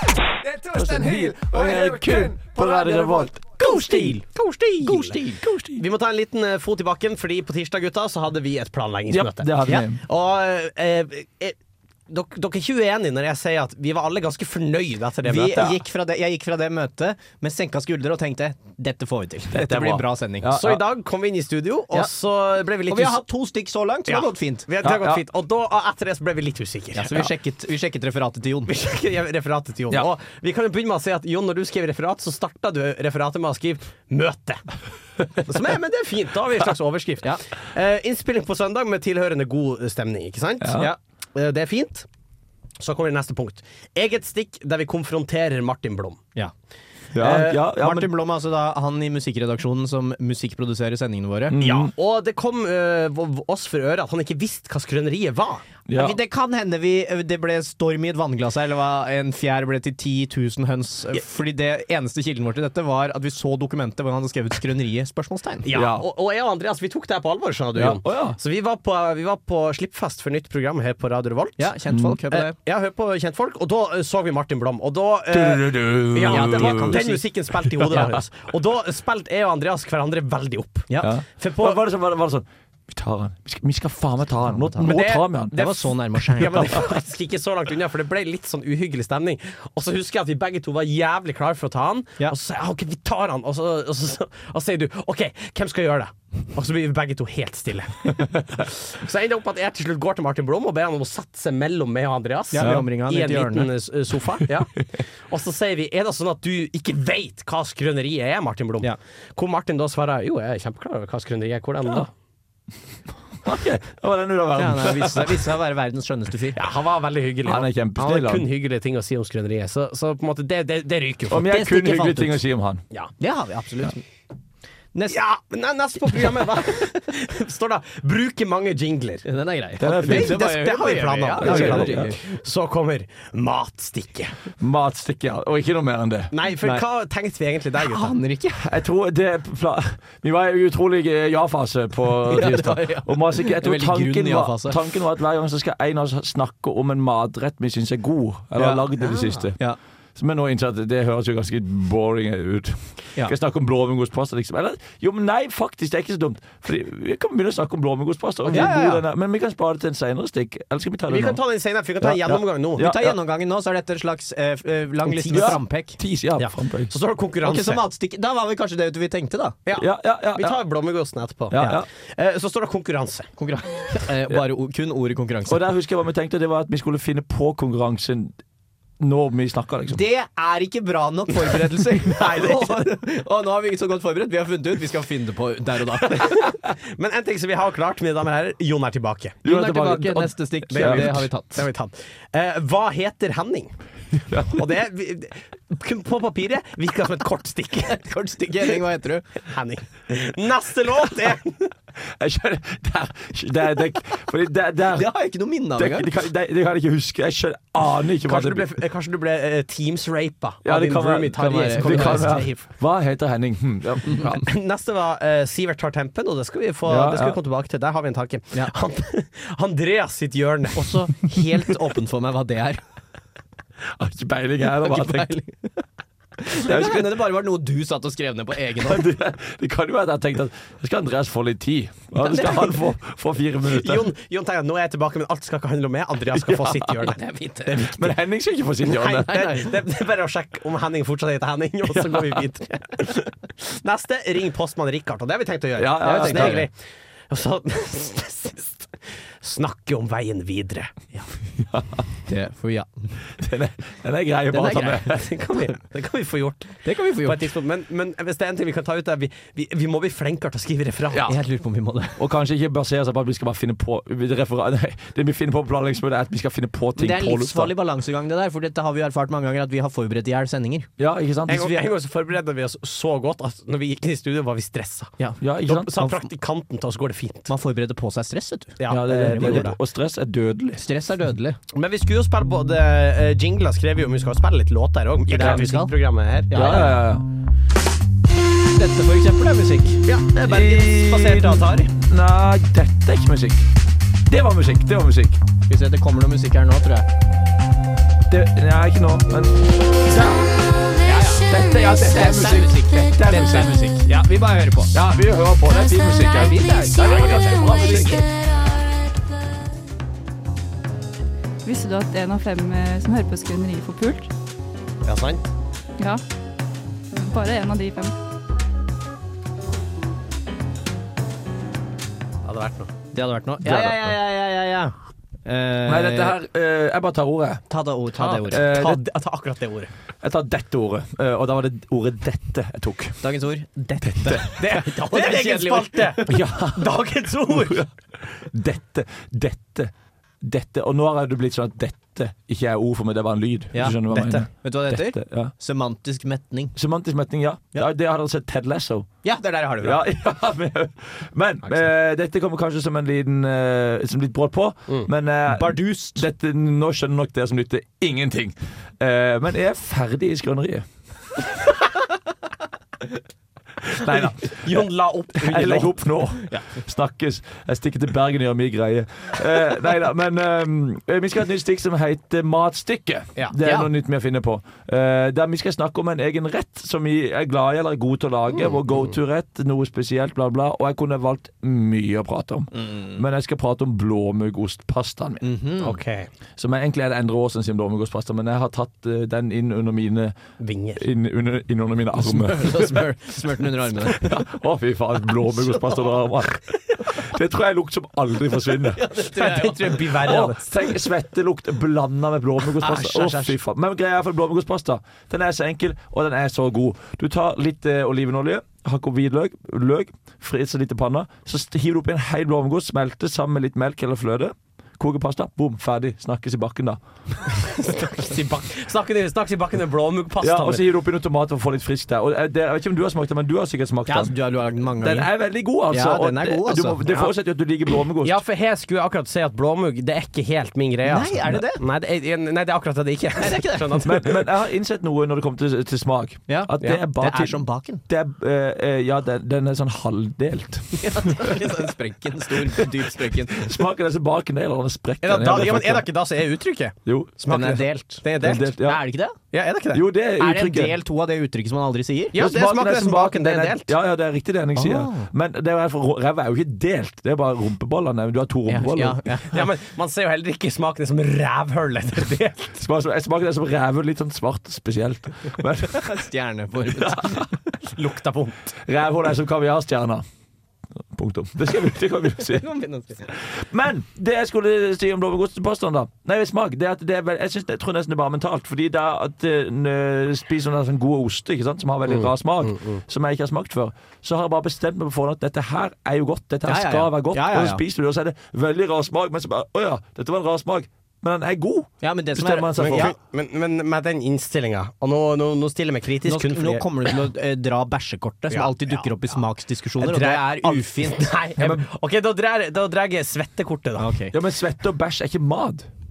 Torstein Hyl, og jeg er kun på Radio Revolt. Go! stil! God stil! Vi må ta en liten eh, fot i bakken, fordi på tirsdag gutta, så hadde vi et Ja, planleggingsmøte. det hadde Ja. vi. Og eh, eh, dere, dere er ikke uenige når jeg sier at vi var alle ganske fornøyde etter det Vi møtet. gikk fra det, jeg gikk fra det møtet med senka skuldre og tenkte dette får vi til. Dette, er blir bra. bra sending. Ja, Så, Så i dag kom vi inn i studio, og Ja. så ble vi litt og vi har us- hatt to stykk så langt, så det har Ja. gått fint. Vi har- det har Ja, gått ja. fint. Og da, og etter det så ble vi litt usikre. Ja, så vi sjekket, vi sjekket referatet til Jon. Vi sjekker referatet til Jon. Ja. Og vi kan jo begynne med å si at Jon, når du skrev referat, så starta du referatet med å skrive 'møte'. Som er, men det er fint. Da har vi en slags overskrift. Ja. Eh, innspilling på søndag med tilhørende god stemning, ikke sant? Ja. Eh, det er fint. Så kommer det neste punkt. Eget stikk der vi konfronterer Martin Blom. Ja. Ja, ja, ja, Martin Blom er altså da han i musikkredaksjonen som musikkproduserer sendingene våre. Mm. Ja. Og det kom eh, v- oss for øre at han ikke visste hva skrøneriet var. ja. Vi- Det kan hende vi, eh, det ble storm i et vannglass her, eller hva, en fjær ble til 10 000 høns. Fordi det eneste kilden vår til dette var at vi så dokumentet hvor han hadde skrevet 'Skrøneriet?' spørsmålstegn. Ja. Og, og jeg og Andreas vi tok det her på alvor, skjønner du. Ja. Jon. Å, ja. Så vi var, på, vi var på slippfest for nytt program her på Radio Revolt. Ja, kjentfolk, hør på Eh, det. jeg hører på kjentfolk, og da eh, så vi Martin Blom. Og da eh, Du-du-du. ja, Ja, det var, kan du Den si. musikken spilte i hodet vårt. Og da spilte jeg og Andreas hverandre veldig opp. Ja. Ja. For på, Hva var det sånn? Var det, var det sånn vi tar han. Vi skal, vi skal faen meg ta han. Nå, nå Men det- tar vi han. Det var så nærme å ja, skjære. men det var faktisk ikke så langt unna, for det ble litt sånn uhyggelig stemning. Og så husker jeg at vi begge to var jævlig klare for å ta han. Ja. Og så sa jeg OK, vi tar han. Og så, og, så, og, så, sier du OK, hvem skal gjøre det? Og så blir vi begge to helt stille. så jeg ender opp med at jeg til slutt går til Martin Blom og ber han om å sette seg mellom meg og Andreas. Ja, vi omringer han I helt en i hjørnet. liten eh, sofa. Ja. Og så sier vi er det sånn at du ikke veit hva skrøneriet er, Martin Blom? Ja. Hvor Martin da svarer jo, jeg er kjempeklar over hva skrøneriet er. Hvordan da? Ok, da var den ut av Ja, verden. nei, han viste seg- viste seg å være verdens skjønneste fyr. Ja, han var veldig hyggelig. Han er Han kjempesnill, har kun han. hyggelige ting å si om skrøneriet, så, så på en måte, det, det, det ryker jo. Om jeg Det kun stikker jeg fant hyggelige ting ut. å si om han. Ja. Det har vi absolutt. Neste, ja, men nei, neste på programmet hva? står det 'bruke mange jingler'. Den er grei. Den er Det, fin. det, det, har vi planer Ja, om. det har vi Det har vi planer om. planer om. Så kommer matstikket. Matstikke, ja. Og ikke noe mer enn det. Nei, for hva tenkte vi egentlig der, gutta? Aner ikke. Jeg tror det er pla- Vi var i utrolig eh, ja-fase på Ja, det var, tirsdag. ja. Og matstikke- jeg tror En veldig grunn tanken var, ja-fase. tanken var at hver gang så skal en av oss snakke om en matrett vi syns er god, eller Ja. har lagd i det siste. Ja. Så Men nå innser jeg at det høres jo ganske boring ut. Ja. Skal jeg snakke om blåmuggostpasta, liksom? Eller, jo, men nei, faktisk, det er ikke så dumt. Fordi vi kan begynne å snakke om blåmuggostpasta, og hvor Ja, ja, ja. god den er. men vi kan spare det til en seinere stikk. Eller skal vi ta Vi det kan nå? ta den senere, for vi kan ta en Ja, ja. gjennomgang nå. Vi Ja, tar gjennomgangen nå, så er dette en slags eh, f- eh, lang liste med Ja. frampekk. Tis, ja, Ja. frampå. Så står Ok, det konkurranse. så matstikke- Da var vel kanskje det vi tenkte, da. ja. Ja, ja, ja. Vi ja. tar blåmuggosten etterpå. Ja, ja. Eh, Så står det konkurranse. Konkurran eh, bare o kun ordet konkurranse. Og der husker jeg hva vi tenkte, det var at vi skulle finne på konkurransen når vi snakka, liksom. Det er ikke bra nok forberedelser. Nei, det er ikke. Og, og nå har vi ikke så godt forberedt. Vi har funnet ut, vi skal finne det på der og da. Men en ting som vi har klart, mine damer og herrer, Jon er tilbake. Jon er tilbake. Neste stikk. Det har vi har vi tatt. Det har vi tatt. Eh, hva heter Henning? Og det er vi- kun på papiret virker som et kort stikk. Kort stikk, Henning, hva heter du? Henning. Neste låt er Jeg skjønner Der, der, der Fordi der, der Det har jeg ikke noe minne av det, engang. det, kan, det, det kan jeg ikke huske. Jeg skjønner, aner ikke hva Kanskje du ble, eh, kanskje du ble eh, Teams-rapa Ja, av det din kan være- roomie det kan Tarjei. være- som det kommer kan til å være. være slave. Hva heter Henning? Hm, ja, ja. Neste var eh, Sivert tar tempen, og det skal vi, få, Ja, det skal ja. vi komme tilbake til. Der har vi en tanke. Ja. Han, Andreas sitt hjørne. Også helt åpent for meg hva det er. Jeg Har ikke peiling, jeg heller. bare tenkt. Det kan hende det bare var noe du satt og skrev ned på egen hånd. Det, det kan jo være at jeg tenkte at nå skal Andreas få litt tid. Ja, nå skal han få, få fire minutter. Jon, Jon tenker at nå er jeg tilbake, men alt skal ikke handle om meg. Andreas skal få sitt hjørne. Det er fint. Men Henning skal ikke få sitt Nei, hjørne. det, det, det er bare å sjekke om Henning fortsatt heter Henning, og så går vi videre. Neste ring postmann Richard, og det har vi tenkt å gjøre. Ja, ja, Det har vi ja. tenkt å gjøre. Og så sist Snakke om veien videre. Det, for ja. Den er, den er grei å Den bare er ta grei. med. Det kan vi, det kan vi få gjort. det kan vi få På gjort. et tidspunkt. Men, men hvis det er en ting vi kan ta ut, er vi, vi, vi må bli flinkere til å skrive referat. Ja. Jeg lurer på om vi må det. Og kanskje ikke basere seg på at vi skal bare finne på refera- Nei, Det vi finner på på planleggingsmøtet, er at vi skal finne på ting Det er en på lufta. livsfarlig balansegang, det der, for dette har vi jo erfart mange ganger, at vi har forberedt i hjel sendinger. Ja, ikke sant? En gang, en gang så forberedte vi oss så godt at når vi gikk inn i studio, var vi stressa. Ja, ikke Da sant? sa praktikanten til oss går det fint. eh, Man forbereder på seg stress, vet du. Ja, det, det, vi det, gjorde det. Og stress er dødelig. Stress er dødelig. Men vi skulle jo spille både uh, jingler, skrev vi om. Vi skal jo spille litt låter òg. I det det vi skal. musikkprogrammet her. Ja, ja, ja, ja. Dette, for eksempel, er musikk. Ja, det er bergensbasert Atari. Nei, dette er ikke musikk. Det var musikk. Det var musikk. Skal vi se, det kommer noe musikk her nå, tror jeg. Det, nei, ikke nå, men salvation. Dette er, altså- det er musikk. Dette er musikk. Ja, vi bare hører på. Ja, vi hører på. Det er fin musikk. her. Ja, det er bra. Det er bra musikk. Visste du at en av fem eh, som hører på Skrøneriet, får pult? Ja, sant? Ja. Bare en av de fem. Det hadde vært noe. Det hadde vært noe. Ja, ja, ja, ja, ja, ja, ja. Eh, Nei, dette her eh, Jeg bare tar ordet. Ta det ordet. Ta det ordet. Eh, Ta, det- det- ta akkurat det ordet. Jeg tar dette ordet. Eh, Og da var det ordet 'dette' jeg tok. Dagens ord. Dette. Det, det er egen spalte! Ja, Dagens ord! dette, dette, dette. Og nå har det blitt sånn at dette ikke er ord for meg, det var en lyd. Hvis Ja, du skjønner hva jeg dette. mener. Vet du hva det heter? Dette, ja. Semantisk metning. Semantisk metning, ja. Ja. ja. Det har han sett Ted Lasso. Ja, det er der jeg har det Ja, ja, men men eh, dette kommer kanskje som en liten eh, Som litt brått på, men eh, Bardust. dette, Nå skjønner nok dere som lytter, ingenting. Eh, men jeg er ferdig i skrøneriet. Nei da. Jon la opp Jeg under legger låt. opp nå. Snakkes. Jeg stikker til Bergen og gjør min greie. Eh, nei da, men eh, vi skal ha et nytt stikk som heter Matstykke. Ja. Det er Ja. noe nytt vi har funnet på. Eh, der vi skal snakke om en egen rett som vi er glad i eller er gode til å Mm. lage. Vår go to-rett, noe spesielt, bla, bla. Og jeg kunne valgt mye å prate om. Mm. Men jeg skal prate om blåmuggostpastaen min. OK. Som er egentlig er det Endre Aasen sin blåmuggostpasta, men jeg har tatt eh, den inn under mine, Vinger. inn, under, inn under mine armer. Så smør, smørte den under armene. Ja. Å, fy faen. Blåmuggostpasta og armer. Det tror jeg er lukt som aldri forsvinner. Det tror jeg blir verre av Å, det. tenk svettelukt blanda med Æsj, blåmuggostpasta. æsj, Å, fy faen. Men greia er for blåmuggostpasta. Den er så enkel, og den er så god. Du tar litt eh, olivenolje, hakk opp hvitløk, løk, friser litt i panna. Så st- hiver du oppi en hel blåmuggost, smelter sammen med litt melk eller fløte. Koker pasta, bom, ferdig. Snakkes i bakken, da. Snakkes i bak- Snakkes i- snakkes i bakken med Ja, og blåmuggpastaen. så hiver du oppi noen tomater for å få litt friskt der. Og eh, det, jeg vet ikke om du har smakt den, men du har sikkert smakt Ja, altså, den. du har du har lagd den mange Den ganger. er veldig god, altså. Ja, og den er det- god, du må- altså. Det Ja. forutsetter jo at du liker blåmuggost. Ja, for her skulle jeg akkurat si at blåmugg det er ikke helt min greie. altså. Nei, er det det? Nei, det er, nei, det er akkurat det det ikke er. det er ikke det. Skjønner Men, at- men jeg har innsett noe når det kommer til, til smak. Ja. At det Ja. er bare det til- er som baken. Det er, eh, eh, ja, den, den er sånn halvdelt. En sprekken, stor, dyp sprekken. Smaken er så bak en del, og den er sprekken. er det, da, Ja, det er ja, men er det faktisk- ikke da som er uttrykket? Jo. Den er delt. Det er Den er delt. delt, ja. Nei, Er det ikke det? Ja, er det ikke det? Jo, det er Er det en uttrykket. del to av det uttrykket som man aldri sier? Ja, det Smaken smaker det som baken, det er delt. Ja, ja, det er riktig det Henning sier. Ah. Men det er, for ræva er jo ikke delt, det er bare rumpebollene. Du har to Ja, rumpeboller. ja, ja. Ja, men man ser jo heller ikke smaken som rævhull etter det. Smaken som- Smaken er som ræve, litt sånn svart spesielt. Men Stjerneformet. Lukta på vondt. rævhullet er som kaviarstjerna. Punktum. Det skal vi, det kan vi jo si. Men det jeg skulle si om blåbærgodtepåstand, da Nei, smak, det er at det er vel, jeg, synes, jeg tror nesten det er bare mentalt. Fordi det er at eh, n- spiser altså sånne, sånne gode oster ikke sant, som har veldig rar smak, som jeg ikke har smakt før, så har jeg bare bestemt meg på forhånd at dette her er jo godt. Dette her Ja, ja, ja. skal være godt. Ja, ja, Og ja. så spiser du det, og så er det veldig rar smak, men så bare Å ja, dette var en rar smak. Men den er god. Ja, men det som er Bestemmer han seg for. Ja, Men, men med den innstillinga, og nå, nå, nå stiller jeg meg kritisk nå, kun fordi nå kommer du til å eh, dra bæsjekortet, som Ja, alltid dukker ja, opp i ja. smaksdiskusjoner, Jeg og det drar er alt. ufint. Nei, jeg, OK, da drar da drar jeg svettekortet, da. Ok. Ja, men svette og bæsj er ikke mat.